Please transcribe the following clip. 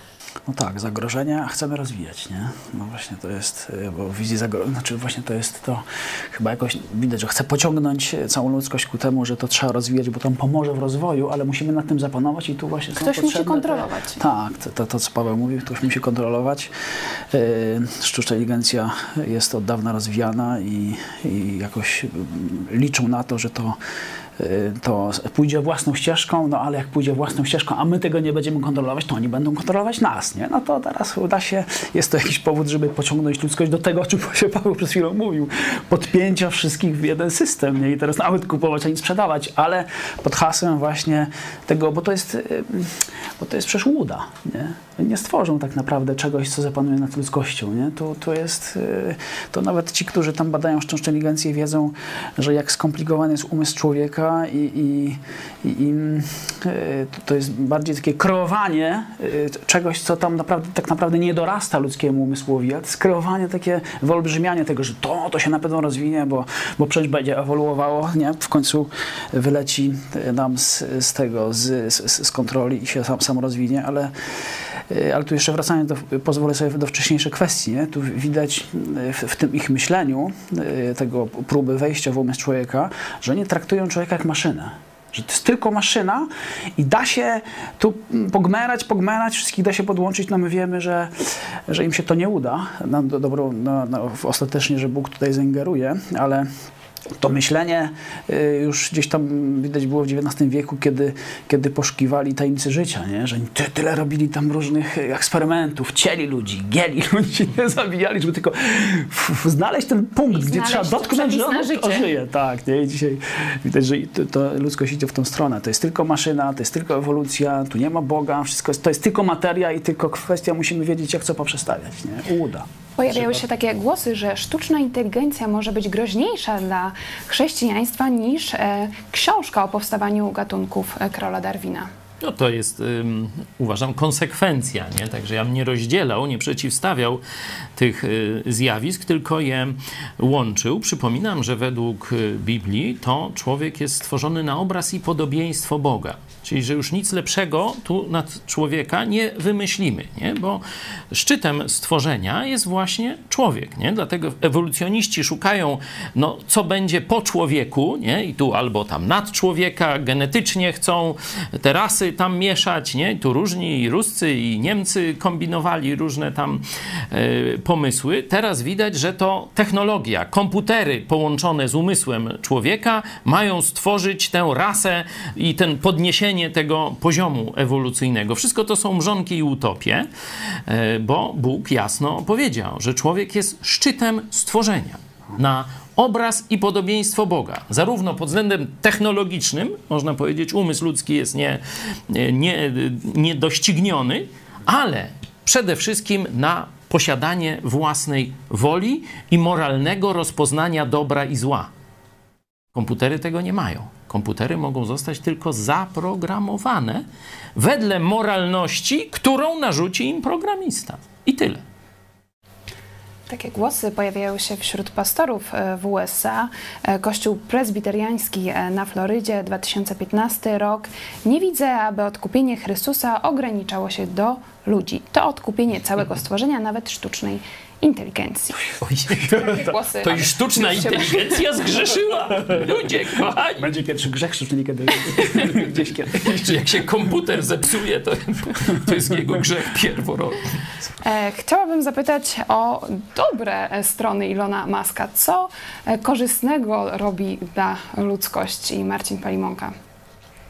No tak, zagrożenia chcemy rozwijać, nie? No właśnie to jest, y, bo wizji zagrożenia, znaczy właśnie to jest to, chyba jakoś widać, że chce pociągnąć całą ludzkość ku temu, że to trzeba rozwijać, bo to pomoże w rozwoju, ale musimy nad tym zapanować i tu właśnie Ktoś są musi kontrolować. Te, tak, to, to, to, co Paweł mówił, ktoś musi kontrolować. Yy, sztuczna inteligencja jest od dawna rozwijana i, i jakoś liczą na to, że to to pójdzie własną ścieżką, no ale jak pójdzie własną ścieżką, a my tego nie będziemy kontrolować, to oni będą kontrolować nas, nie? No to teraz uda się, jest to jakiś powód, żeby pociągnąć ludzkość do tego, o czym się Paweł przed chwilą mówił, podpięcia wszystkich w jeden system, nie? I teraz nawet kupować, ani sprzedawać, ale pod hasłem właśnie tego, bo to jest, y, bo to jest przecież łuda, nie? Nie stworzą tak naprawdę czegoś, co zapanuje nad ludzkością, nie? To, to jest, y, to nawet ci, którzy tam badają sztuczną inteligencję wiedzą, że jak skomplikowany jest umysł człowieka, i, i, i, e, to jest bardziej takie kreowanie e, czegoś, co tam naprawdę, tak naprawdę nie dorasta ludzkiemu umysłowi, ale to jest kreowanie, takie wyolbrzymianie tego, że to, to się na pewno rozwinie, bo, bo przecież będzie ewoluowało, nie? w końcu wyleci nam z, z tego, z, z, z kontroli i się sam, sam rozwinie, ale ale tu jeszcze wracając, do, pozwolę sobie do wcześniejszej kwestii, nie? tu widać w, w, tym ich myśleniu, tego próby wejścia w umysł człowieka, że nie traktują człowieka jak maszynę. Że to jest tylko maszyna i da się tu pogmerać, pogmerać, wszystkich da się podłączyć, no my wiemy, że, że im się to nie uda, no, dobro, no, no, ostatecznie, że Bóg tutaj zaingeruje, ale to myślenie y, już gdzieś tam widać było w XIX wieku, kiedy, kiedy poszukiwali tajemnicy życia, nie? że ty, tyle robili tam różnych eksperymentów, cieli ludzi, gieli ludzi, nie zabijali, żeby tylko znaleźć ten punkt, gdzie trzeba dotknąć, że on ożyje. Tak, nie? I dzisiaj widać, że to, to ludzkość idzie w tą stronę. To jest tylko maszyna, to jest tylko ewolucja, tu nie ma Boga, wszystko jest, to jest tylko materia i tylko kwestia, musimy wiedzieć, jak co poprzestawiać. Nie? Uda. Pojawiały się takie głosy, że sztuczna inteligencja może być groźniejsza dla chrześcijaństwa niż e, książka o powstawaniu gatunków e, króla Darwina. No to jest, um, uważam, konsekwencja, nie? Także ja bym nie rozdzielał, nie przeciwstawiał tych y, zjawisk, tylko je łączył. Przypominam, że według y, Biblii to człowiek jest stworzony na obraz i podobieństwo Boga. Czyli, że już nic lepszego tu nad człowieka nie wymyślimy, nie? bo szczytem stworzenia jest właśnie człowiek. Nie? Dlatego ewolucjoniści szukają, no, co będzie po człowieku, nie? i tu albo tam nad człowieka, genetycznie chcą te rasy tam mieszać, nie? Tu różni i Ruscy i Niemcy kombinowali różne tam e, pomysły. Teraz widać, że to technologia, komputery połączone z umysłem człowieka mają stworzyć tę rasę i ten podniesienie tego poziomu ewolucyjnego. Wszystko to są mrzonki i utopie, e, bo Bóg jasno powiedział, że człowiek jest szczytem stworzenia na obraz i podobieństwo Boga. Zarówno pod względem technologicznym, można powiedzieć, umysł ludzki jest nie, nie, niedościgniony, ale przede wszystkim na posiadanie własnej woli i moralnego rozpoznania dobra i zła. Komputery tego nie mają. Komputery mogą zostać tylko zaprogramowane wedle moralności, którą narzuci im programista. I tyle. Takie głosy pojawiają się wśród pastorów e, w USA. E, Kościół prezbiteriański e, na Florydzie, 2015 rok. Nie widzę, aby odkupienie Chrystusa ograniczało się do ludzi. To odkupienie całego stworzenia, nawet sztucznej inteligencji. Głosy, to i sztuczna inteligencja zgrzeszyła. Ludzie, kochani. Będzie pierwszy grzech sztucznej inteligencji. Gdzieś kiedyś. Jak się komputer zepsuje, to, to jest jego grzech pierworodny. E, chciałabym zapytać o dobre strony Ilona Maska. Co e, korzystnego robi dla ludzkości Marcin Palimonka?